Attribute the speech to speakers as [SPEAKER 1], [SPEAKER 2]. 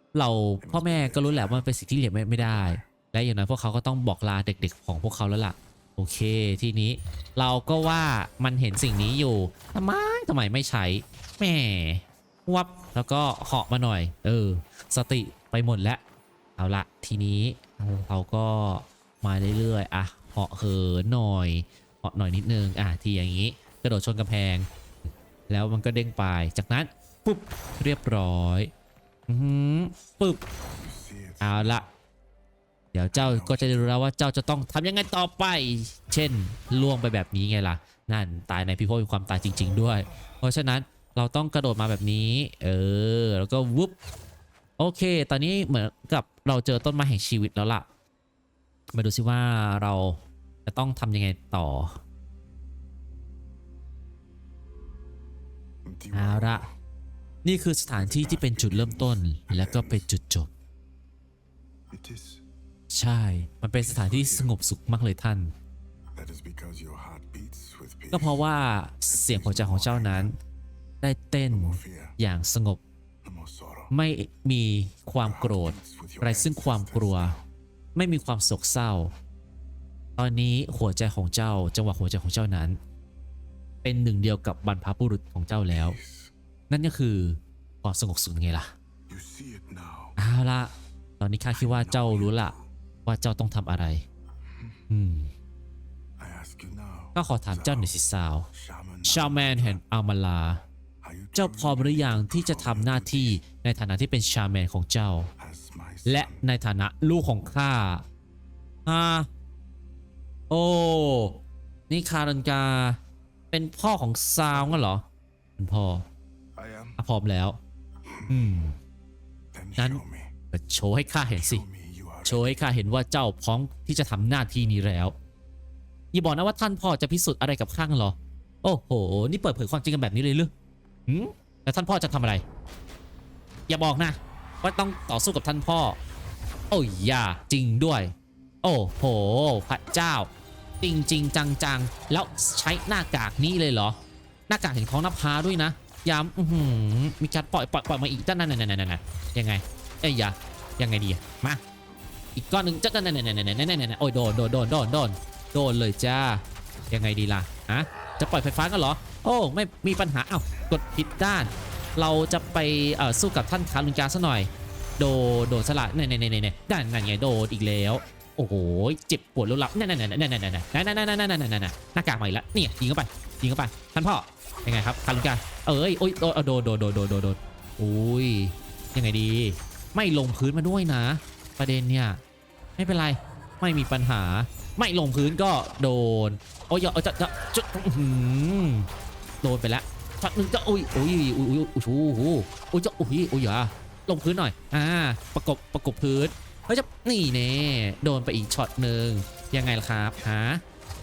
[SPEAKER 1] เราพ่อแม่ก็รู้แหละว่ามันเป็นสิ่งที่เหลียบไม่ได้ และอย่างนั้นพวกเขาก็ต้องบอกลาเด็กๆ ของพวกเขาแล้วล่ะ โอเค ทีนี้เราก็ว่ามันเห็นสิ่งนี้อยู่ทำไมทำไมไม่ใช้แหมวับแล้วก็เหาะมาหน่อย เออ สติไปหมดแล้ว เอาละทีนี้เราก็มาเรื่อยๆ อะเหาะเหินหน่อยเหาะหน่อยนิดนึง อะทีอย่างนี้ กระโดดชนกำแพง แล้วมันก็เด้งไป จากนั้นปุ๊บเรียบร้อย อือปุ๊บ เอาละ เดี๋ยวเจ้าก็จะได้รู้แล้วว่าเจ้าจะต้องทำยังไงต่อไป เช่นล่วงไปแบบนี้ไงล่ะ นั่นตายในพิภพมีความตายจริง ๆ ด้วย เพราะฉะนั้นเราต้องกระโดดมาแบบนี้ เออ แล้วก็วุบโอเค ตอนนี้เหมือนกับเราเจอต้นไม้แห่งชีวิตแล้วล่ะ มาดูซิว่าเราจะต้องทำยังไงต่อเอาละนี่คือสถานที่ที่เป็นจุดเริ่มต้นและก็เป็นจุดจบ
[SPEAKER 2] It is.
[SPEAKER 1] ใช่ มันเป็นสถานที่สงบสุขมากเลยท่าน
[SPEAKER 2] That is because your heart beats with peace.
[SPEAKER 1] ก็เพราะว่าเสียงหัวใจของเจ้านั้น ได้เต้น
[SPEAKER 2] No more fear.
[SPEAKER 1] อย่างสงบ
[SPEAKER 2] No more sorrow.
[SPEAKER 1] ไม่มีความโกรธไรซึ่งความกลัว ไม่มีความโศกเศร้า ตอนนี้หัวใจของเจ้า จังหวะหัวใจของเจ้านั้น เป็นหนึ่งเดียวกับบรรพบุรุษของเจ้าแล้ว
[SPEAKER 2] Peace.
[SPEAKER 1] นั่นก็คือความสงบสุขไงล่ะ
[SPEAKER 2] You see it now.
[SPEAKER 1] เอาละตอนนี้ข้าคิดว่าเจ้ารู้ละ ว่าเจ้าต้องทำอะไร อืม
[SPEAKER 2] I ask you now.
[SPEAKER 1] ก็ขอถามเจ้าหน่อยสิสาว
[SPEAKER 2] Shaman.
[SPEAKER 1] ชาวแมนแห่งอามาลา
[SPEAKER 2] Are you
[SPEAKER 1] เจ้าพร้อมหรือยังที่จะทำหน้าที่ในฐานะที่เป็นชาแมนของเจ้า
[SPEAKER 2] as my
[SPEAKER 1] และ
[SPEAKER 2] son?
[SPEAKER 1] ในฐานะลูกของข้าฮ่าโอ้นี่คารันกา เป็นพ่อของซาวงั้นเหรอเป็นพ่อ
[SPEAKER 2] I am.
[SPEAKER 1] อะพร้อมแล้ว อืม
[SPEAKER 2] Then
[SPEAKER 1] Nan-
[SPEAKER 2] show me.
[SPEAKER 1] ก็โชว์ให้ข้าเห็นสิ โชว์ให้ข้าเห็นว่าเจ้าพร้อมที่จะทำหน้าที่นี้แล้วอย่าบอกนะว่าท่านพ่อจะพิสูจน์อะไรกับข้างเหรอ โอ้โห นี่เปิดเผยความจริงกันแบบนี้เลยหรือหืมแล้วท่านพ่อจะทำอะไร อย่าบอกนะ ว่าต้องต่อสู้กับท่านพ่อ โอ้ยอย่าจริงด้วย โอ้โห พระเจ้า จริงจริงจังจังๆแล้วใช้หน้ากากนี้เลยเหรอ หน้ากากเห็นของนภาด้วยนะย้ำอือหือมีการปล่อยปล่อยปล่อยมาอีกด้านนั่นนั่นนั่นนั่นยังไง เอ้ยอย่ายังไงดีอะมา อีกก้อนหนึ่งจะนั่นนั่นนั่นนั่นนั่นนั่นโอ้ยโดนโดนโดนโดนโดนโดนเลยจ้ายังไงดีล่ะฮะจะปล่อยไฟฟ้ากันเหรอ โอ้ไม่มีปัญหาเอ้ากดผิดด้าน เราจะไปเอ่อสู้กับท่านคารุนกาซะหน่อย โดโดนสละเนี่ยเนี่ยเนี่ยเนี่ยด้านนั่นไงโดนอีกแล้วโอ้โหเจ็บปวดรุนแรงนั่นนั่นนั่นนั่นนั่นนั่นนั่นนั่นนั่นนั่นนั่นนั่นหน้ากากใหม่ละเนี่ยยิงเข้าไปยิงเข้าไปท่านพ่อยังไงครับคารุนกาเอ้ยโอ้ยโดนโดนโดนโดนโดนโดนโดนโอ้ยยังไงดี ไม่ลงพื้นมาด้วยนะ ประเด็นเนี่ย ไม่เป็นไรไม่มีปัญหาไม่ลงพื้นก็โดน โอ้ยเอาจะจะจะโดนไปแล้วช็อตหนึ่งจะอุ้ยอุ้ยอุ้ยอุ้ยอุ้ยโอ้โหอุ้ยจะอุ้ยอุ้ยอย่าลงพื้นหน่อย อ่า ประกบประกบพื้นเฮ้ยจะนี่เน่โดนไปอีกช็อตหนึ่งยังไงล่ะครับฮะ